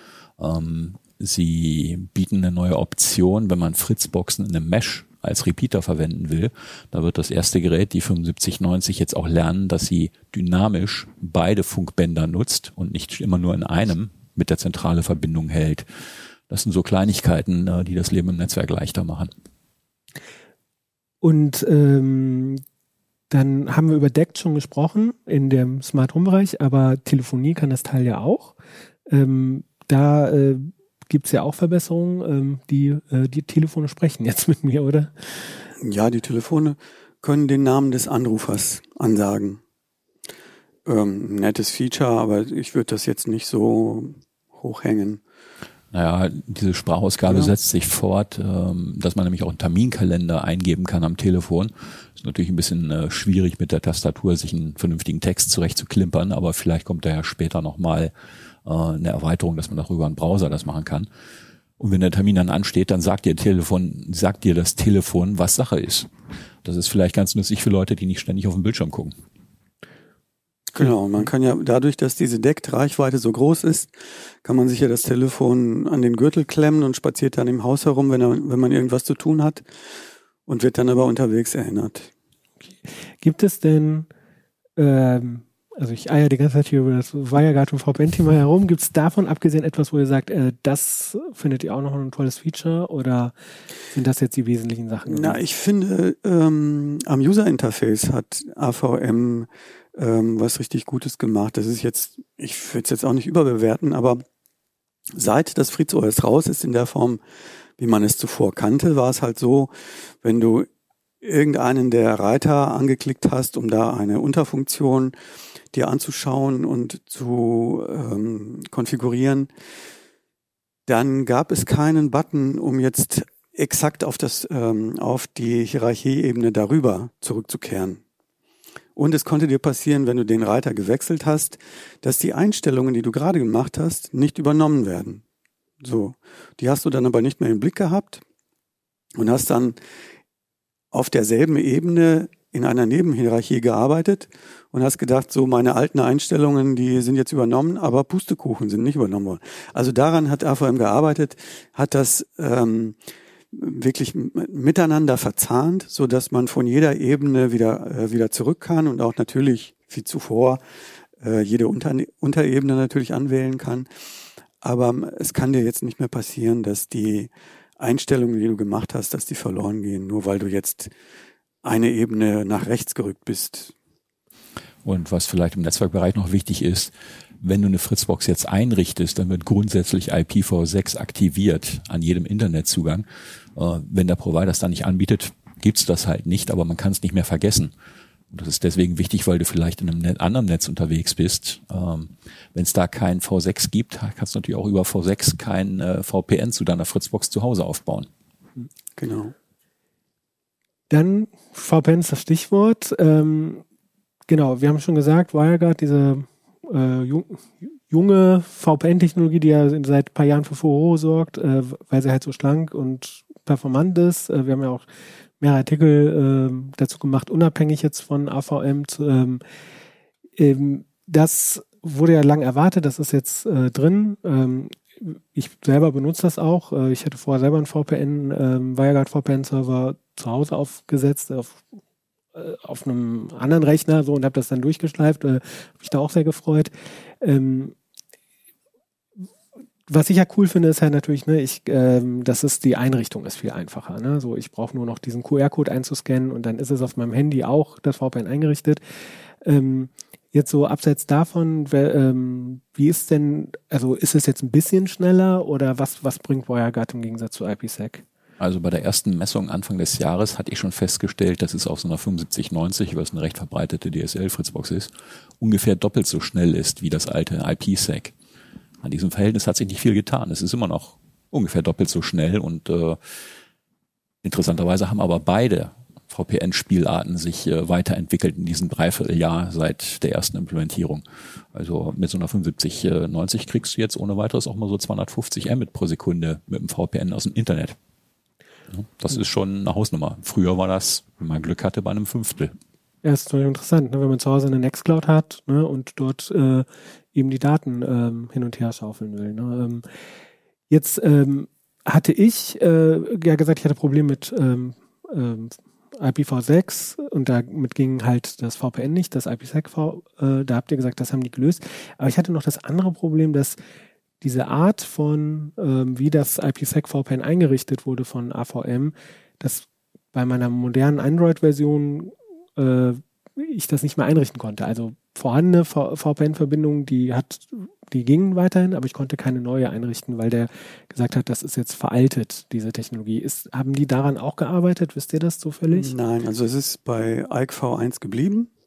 Ähm, sie bieten eine neue Option, wenn man Fritzboxen in einem Mesh als Repeater verwenden will, da wird das erste Gerät, die 7590, jetzt auch lernen, dass sie dynamisch beide Funkbänder nutzt und nicht immer nur in einem mit der zentrale Verbindung hält. Das sind so Kleinigkeiten, äh, die das Leben im Netzwerk leichter machen. Und ähm, dann haben wir über DECT schon gesprochen in dem Smart Home Bereich, aber Telefonie kann das Teil ja auch. Ähm, da äh, gibt es ja auch Verbesserungen. Ähm, die, äh, die Telefone sprechen jetzt mit mir, oder? Ja, die Telefone können den Namen des Anrufers ansagen. Ähm, nettes Feature, aber ich würde das jetzt nicht so hochhängen. Naja, diese Sprachausgabe ja. setzt sich fort, ähm, dass man nämlich auch einen Terminkalender eingeben kann am Telefon. Ist natürlich ein bisschen äh, schwierig mit der Tastatur, sich einen vernünftigen Text zurechtzuklimpern, aber vielleicht kommt da ja später nochmal äh, eine Erweiterung, dass man auch über einen Browser das machen kann. Und wenn der Termin dann ansteht, dann sagt dir Telefon, sagt dir das Telefon, was Sache ist. Das ist vielleicht ganz nützlich für Leute, die nicht ständig auf den Bildschirm gucken. Genau, man kann ja dadurch, dass diese Deckt-Reichweite so groß ist, kann man sich ja das Telefon an den Gürtel klemmen und spaziert dann im Haus herum, wenn, er, wenn man irgendwas zu tun hat und wird dann aber unterwegs erinnert. Gibt es denn, ähm, also ich eier die ganze Zeit hier über das Wireguard und VPN-Thema herum, gibt es davon abgesehen etwas, wo ihr sagt, äh, das findet ihr auch noch ein tolles Feature oder sind das jetzt die wesentlichen Sachen? Na, ich finde, ähm, am User-Interface hat AVM ähm, was richtig Gutes gemacht. Das ist jetzt, ich würde es jetzt auch nicht überbewerten, aber seit das Fritz OS raus ist in der Form, wie man es zuvor kannte, war es halt so, wenn du irgendeinen der Reiter angeklickt hast, um da eine Unterfunktion dir anzuschauen und zu ähm, konfigurieren, dann gab es keinen Button, um jetzt exakt auf das ähm, auf die Hierarchieebene darüber zurückzukehren. Und es konnte dir passieren, wenn du den Reiter gewechselt hast, dass die Einstellungen, die du gerade gemacht hast, nicht übernommen werden. So. Die hast du dann aber nicht mehr im Blick gehabt und hast dann auf derselben Ebene in einer Nebenhierarchie gearbeitet und hast gedacht, so meine alten Einstellungen, die sind jetzt übernommen, aber Pustekuchen sind nicht übernommen worden. Also daran hat AVM gearbeitet, hat das ähm, wirklich miteinander verzahnt, so dass man von jeder Ebene wieder äh, wieder zurück kann und auch natürlich wie zuvor äh, jede Unter Unterebene natürlich anwählen kann. Aber ähm, es kann dir jetzt nicht mehr passieren, dass die Einstellungen, die du gemacht hast, dass die verloren gehen, nur weil du jetzt eine Ebene nach rechts gerückt bist. Und was vielleicht im Netzwerkbereich noch wichtig ist, wenn du eine Fritzbox jetzt einrichtest, dann wird grundsätzlich IPv6 aktiviert an jedem Internetzugang. Äh, wenn der Provider es dann nicht anbietet, gibt's das halt nicht, aber man kann es nicht mehr vergessen. Und das ist deswegen wichtig, weil du vielleicht in einem anderen Netz unterwegs bist. Ähm, wenn es da kein V6 gibt, kannst du natürlich auch über V6 kein äh, VPN zu deiner Fritzbox zu Hause aufbauen. Genau. Dann VPN ist das Stichwort. Ähm, genau, wir haben schon gesagt, WireGuard, diese äh, junge VPN-Technologie, die ja seit ein paar Jahren für Furore sorgt, äh, weil sie halt so schlank und performant ist. Äh, wir haben ja auch mehrere Artikel äh, dazu gemacht, unabhängig jetzt von AVM. Zu, ähm, ähm, das wurde ja lang erwartet, das ist jetzt äh, drin. Ähm, ich selber benutze das auch. Äh, ich hatte vorher selber einen VPN, ähm, WireGuard VPN-Server zu Hause aufgesetzt, auf äh, auf einem anderen Rechner so und habe das dann durchgeschleift. Äh, habe mich da auch sehr gefreut. Ähm, was ich ja cool finde, ist halt natürlich, ne, ich, ähm, das ist die Einrichtung ist viel einfacher. Ne? So, ich brauche nur noch diesen QR-Code einzuscannen und dann ist es auf meinem Handy auch das VPN eingerichtet. Ähm, jetzt so abseits davon, ähm, wie ist denn, also ist es jetzt ein bisschen schneller oder was, was bringt WireGuard im Gegensatz zu IPsec? Also bei der ersten Messung Anfang des Jahres hatte ich schon festgestellt, dass es auf so einer 7590, was eine recht verbreitete DSL-Fritzbox ist, ungefähr doppelt so schnell ist wie das alte IPsec. An diesem Verhältnis hat sich nicht viel getan. Es ist immer noch ungefähr doppelt so schnell und äh, interessanterweise haben aber beide VPN-Spielarten sich äh, weiterentwickelt in diesem Dreivierteljahr seit der ersten Implementierung. Also mit so einer 7590 kriegst du jetzt ohne weiteres auch mal so 250 Mbit pro Sekunde mit dem VPN aus dem Internet. Das ist schon eine Hausnummer. Früher war das, wenn man Glück hatte, bei einem Fünftel. Ja, ist total interessant, ne? wenn man zu Hause eine Nextcloud hat ne? und dort äh, eben die Daten ähm, hin und her schaufeln will. Ne? Ähm, jetzt ähm, hatte ich äh, ja gesagt, ich hatte Probleme mit ähm, ähm, IPv6 und damit ging halt das VPN nicht, das IPsec-V, äh, da habt ihr gesagt, das haben die gelöst. Aber ich hatte noch das andere Problem, dass diese Art von, ähm, wie das IPsec-VPN eingerichtet wurde von AVM, dass bei meiner modernen Android-Version äh, ich das nicht mehr einrichten konnte. Also vorhandene VPN-Verbindungen, die hat, die gingen weiterhin, aber ich konnte keine neue einrichten, weil der gesagt hat, das ist jetzt veraltet, diese Technologie. Ist, haben die daran auch gearbeitet? Wisst ihr das zufällig? Nein, also es ist bei IKE V1 geblieben.